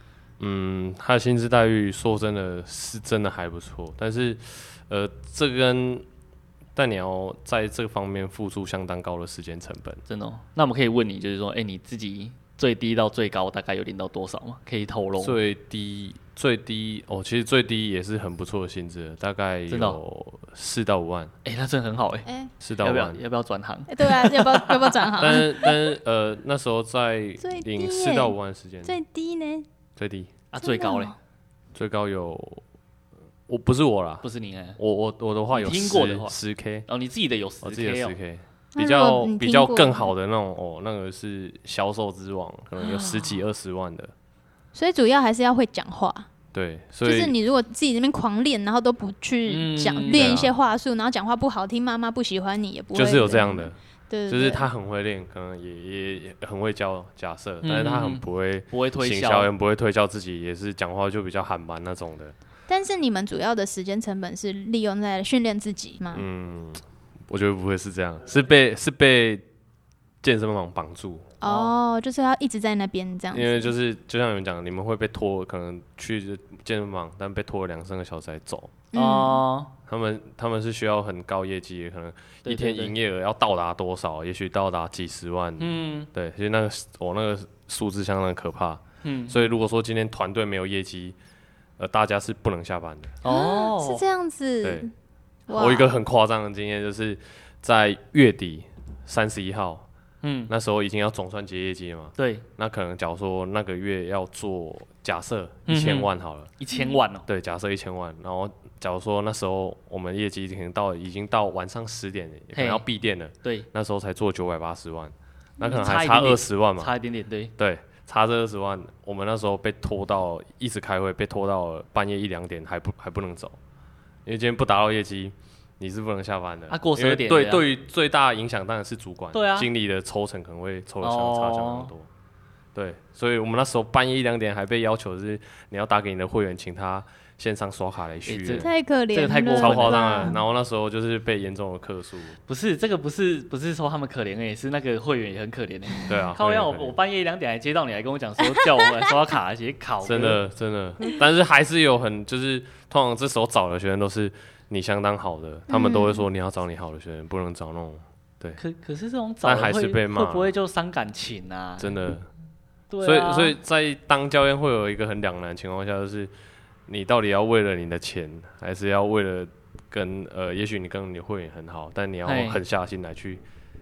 嗯，他的薪资待遇说真的是真的还不错，但是呃这跟但你要在这方面付出相当高的时间成本。真的、哦？那我们可以问你，就是说，哎、你自己最低到最高大概有领到多少吗？可以透露吗？最低最低哦，其实最低也是很不错的薪资了，大概真的哦有四到五万，哎、那真的很好哎、哎，四到要五不要万。要不要转行？哎对啊，要不要要不要转行？但是但是呃，那时候在最低耶领四到五万时间，最低呢？最低啊，最高哦嘞，最高有，我不是我啦，不是你哎、我我我的话有你听过的话十 K，哦，你自己的有十我自己的 K 十哦， K。那比如较果你比听较过更呢好的那种哦，那个是销售之王，可能有十几啊二十万的，所以主要还是要会讲话。对，所就以是你如果自己那边狂练，然后都不去讲嗯练对一啊些话术，然后讲话不好听，妈妈不喜欢你，也不会就是有这样的，对，对，就是对他很会练，可能也也也很会教，假设，嗯但是他很不会不会推行销，销也，不会推销自己，也是讲话就比较喊蛮那种的。但是你们主要的时间成本是利用在训练自己吗？嗯，我觉得不会是这样，是被是被健身房绑住，哦，就是要一直在那边这样子。因为就是就像你们讲，你们会被拖，可能去健身房，但被拖了两三个小时才走。嗯，哦，他们他们是需要很高业绩，可能嗯对一天对对营业额要到达多少，也许到达几十万。嗯对，其实那个我、那个数字相当可怕。嗯，所以如果说今天团队没有业绩，呃，大家是不能下班的。哦，啊是这样对子。，哇我有一个很夸张的经验，就是在月底三十一号，嗯，那时候已经要总算结业绩了嘛。对，那可能假如说那个月要做假设嗯哼一千万好了，一千万哦，对，假设一千万，然后假如说那时候我们业绩已经到已经到晚上十点了，可能要闭店了，对，那时候才做九百八十万，那可能嗯差还一差点点二十万嘛，差一点点，对，对，差这二十万，我们那时候被拖到一直开会，被拖到了半夜一两点，还不还不能走，因为今天不达到业绩，你是不能下班的。啊过因为12点对，了呀对于最大的影响当然是主管，对啊经理的抽成可能会抽的相哦差相当多。对，所以我们那时候半夜一两点还被要求是你要打给你的会员，请他线上刷卡来续这约，太可怜了，这个太过分了超夸张啊！然后那时候就是被严重的客诉，不是这个不是不是说他们可怜而已，是那个会员也很可怜的、对啊，靠要会我我半夜两点还接到你来跟我讲说叫我们刷卡，写考真的真的，但是还是有很就是，通常这时候找的学生都是你相当好的，他们都会说你要找你好的学生，不能找那种可可是这种早但还是被骂会不会就伤感情啊？真的。所对以啊，所以在当教练会有一个很两难的情况下，就是你到底要为了你的钱，还是要为了跟呃，也许你跟你会员很好，但你要嘿狠下心来去